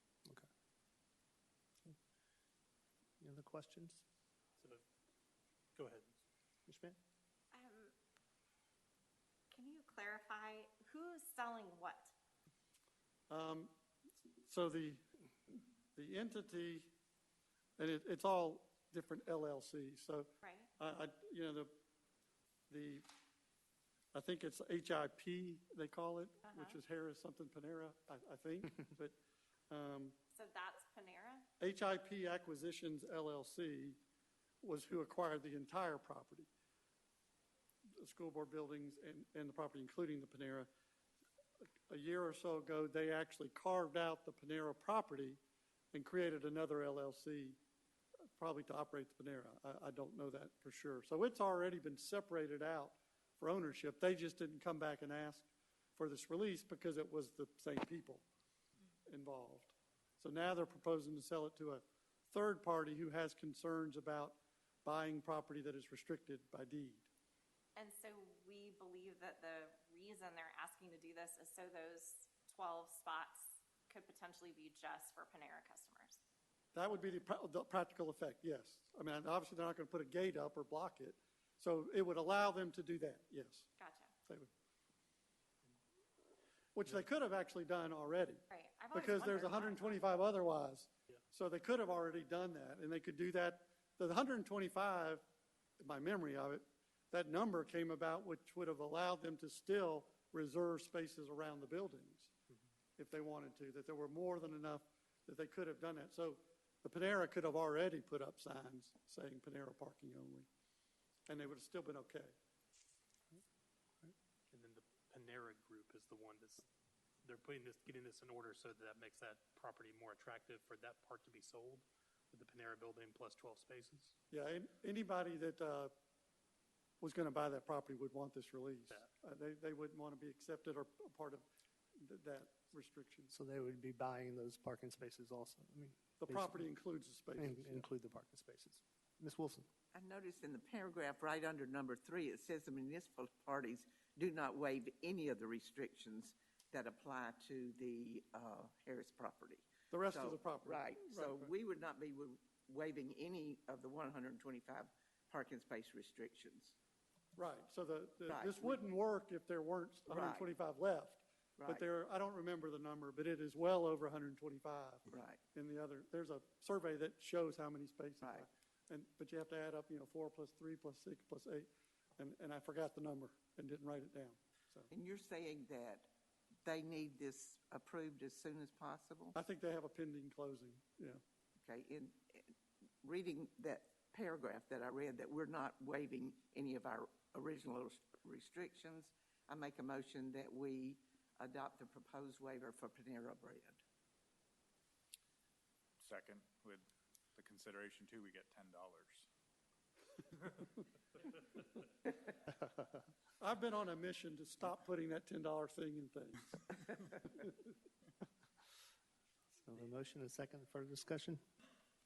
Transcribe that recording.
questions? So, Go ahead. Ms. Schmidt? Um, Can you clarify who's selling what? Um, So the, the entity, and it, it's all different LLCs, so Right. I, I, you know, the, the, I think it's HIP, they call it, which Uh-huh. is Harris something Panera, I, I think, but, um, So that's Panera? HIP Acquisitions LLC was who acquired the entire property. The school board buildings and, and the property, including the Panera. A year or so ago, they actually carved out the Panera property and created another LLC, probably to operate the Panera. I, I don't know that for sure. So it's already been separated out for ownership. They just didn't come back and ask for this release because it was the same people involved. So now they're proposing to sell it to a third party who has concerns about buying property that is restricted by deed. And so we believe that the reason they're asking to do this is so those 12 spots could potentially be just for Panera customers. That would be the, pra- the practical effect, yes. I mean, obviously, they're not going to put a gate up or block it. So it would allow them to do that, yes. Gotcha. They would. Which they could have actually done already. Right. I've always because there's wondered why. 125 otherwise. Yeah. So they could have already done that, and they could do that. The 125, my memory of it, that number came about which would have allowed them to still reserve spaces around the buildings if they wanted to, that there were more than enough that they could have done that. So the Panera could have already put up signs saying Panera parking only, and they would have still been okay. And then the Panera Group is the one that's, they're putting this, getting this in order so that that makes that property more attractive for that part to be sold with the Panera building plus 12 spaces. Yeah, an- anybody that uh, was going to buy that property would want this released. Uh, Yeah. They, they wouldn't want to be accepted or a part of th- that restriction. So they would be buying those parking spaces also. I mean, The basically, property includes the spaces. in- Include the parking spaces. Ms. Wilson? I noticed in the paragraph right under number three, it says the municipal parties do not waive any of the restrictions that apply to the uh, Harris property. The rest of So- the property. Right, so right. we would not be wa- waiving any of the 125 parking space restrictions. Right, so the, the- Right. this wouldn't work if there weren't Right. 125 left. But Right. there, I don't remember the number, but it is well over 125. Right. In the other, there's a survey that shows how many spaces. Right. are. And, but you have to add up, you know, four plus three plus six plus eight. And, and I forgot the number and didn't write it down, so. And you're saying that they need this approved as soon as possible? I think they have a pending closing, yeah. Okay, in, in reading that paragraph that I read, that we're not waiving any of our original res- restrictions, I make a motion that we adopt the proposed waiver for Panera Bread. Second, with the consideration too, we get ten dollars. I've been on a mission to stop putting that ten dollar thing in things. So a motion and a second for discussion?